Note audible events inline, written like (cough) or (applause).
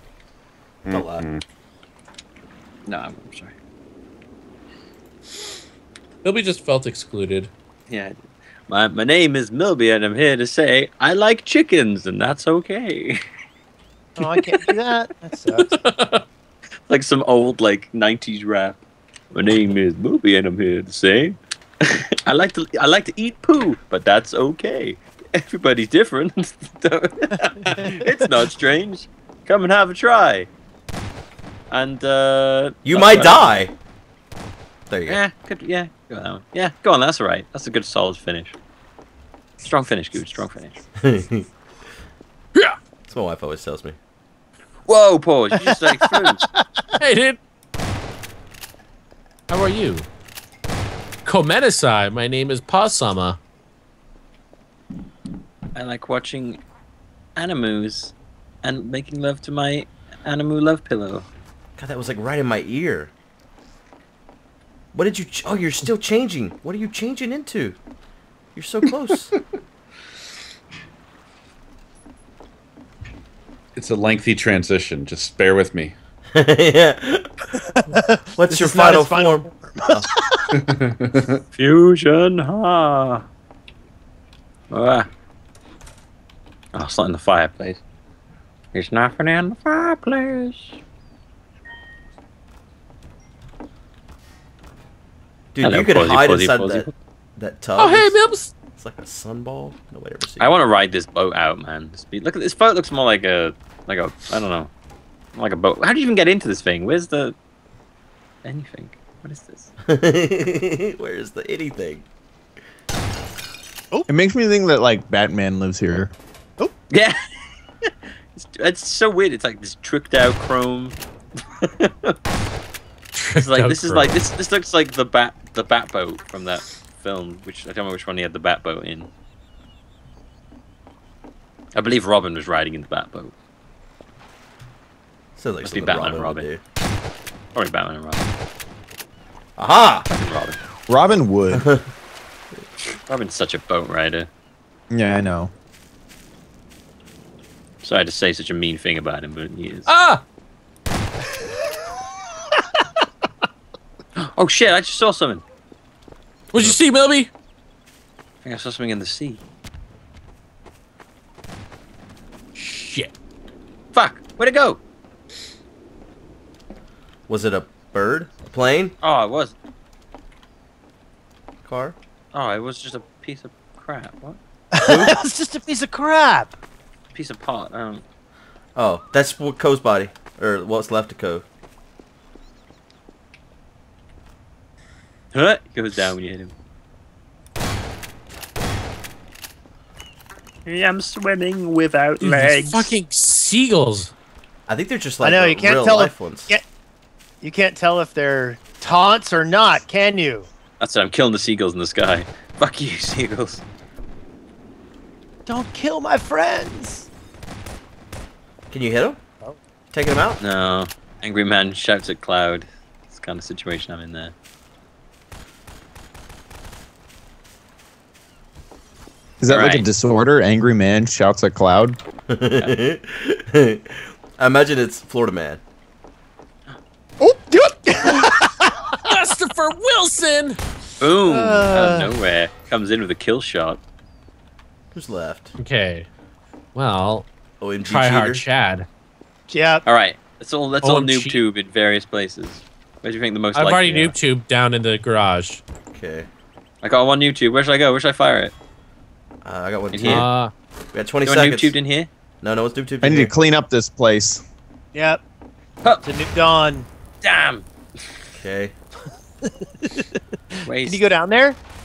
Don't lie. Mhm. No, I'm sorry. Millbee just felt excluded. Yeah. My, my name is Millbee, and I'm here to say I like chickens, and that's okay. Oh, I can't do that. (laughs) That sucks. like some old like '90s rap. My name is Millbee, and I'm here to say (laughs) I like to I like to eat poo, but that's okay. Everybody's different. (laughs) it's not strange. Come and have a try. And uh You might right. die. There you go. Yeah, good. Yeah, go on that one. Yeah, go on. That's all right. That's a good, solid finish. Strong finish, good. Strong finish. (laughs) Yeah. That's what my wife always tells me. Whoa, pause. You just like through. (laughs) Hey, dude. How are you? Komenisai. My name is Pasama. I like watching animus and making love to my animu love pillow. God, that was like right in my ear. What did you? Ch- oh, you're still changing. What are you changing into? You're so close. (laughs) It's a lengthy transition. Just bear with me. (laughs) yeah. (laughs) What's This your final his final form? Fusion, ha. Ah. Oh, it's not in the fireplace. There's nothing in the fireplace. Dude, Hello, you could Posy, hide Posy, inside Posy. that that tub. Oh, hey, It's- Milbs. It's like a sunball. Nobody ever seen. I want to ride this boat out, man. This be- Look at this boat. Looks more like a, like a, I don't know, like a boat. How do you even get into this thing? Where's the anything? What is this? (laughs) Where's the anything? Oh. It makes me think that like Batman lives here. Oh. Yeah, (laughs) it's, it's so weird. It's like this tricked out chrome. (laughs) It's like this is like this. This looks like the bat, the bat boat from that film. Which I don't know which one he had the bat boat in. I believe Robin was riding in the bat boat. Sounds like Must be Batman Robin, and would Robin. do. Or Batman and Robin. Aha! Fucking Robin. Robin Wood. (laughs) Robin's such a boat rider. yeah, I know. Sorry to say such a mean thing about him, but he is. Ah! Oh shit! I just saw something. What'd you see, Millbee? I think I saw something in the sea. Shit. Fuck! Where'd it go? Was it a bird? A plane? Oh, it was. Car? Oh, it was just a piece of crap. What? That's (laughs) just a piece of crap. Piece of pot. Um. Oh, that's what Coe's body, or what's left of Co. Huh? It goes down when you hit him. I'm swimming without Dude, these fucking seagulls. I think they're just like I know, you can't real tell life if- ones. yeah. You can't tell if they're taunts or not, can you? That's it. I'm killing the seagulls in the sky. (laughs) Fuck you, seagulls. Don't kill my friends. Can you hit them? Oh. Taking them out? No. Angry man shouts at cloud. It's the kind of situation I'm in there. Is that like a disorder? Angry man shouts at cloud. (laughs) I imagine it's Florida Man. Oh, do it! (laughs) Christopher Wilson. Boom! out Uh. of nowhere, comes in with a kill shot. Who's left? Okay. Well, OMG try cheater. hard, Chad. Yeah. All right, let's all let's all OMG. noob tube in various places. Where do you think the most? I've likely already are? noob tube down in the garage. Okay. I got one noob tube. Where should I go? Where should I fire it? Uh, I got one In too. here? Uh, We had 20 You want seconds. tubed in here? No, no, it's noob tubed I in need to clean up this place. Yep. Huh. To New Dawn. Damn! Okay. (laughs) Waste. Can you go down there?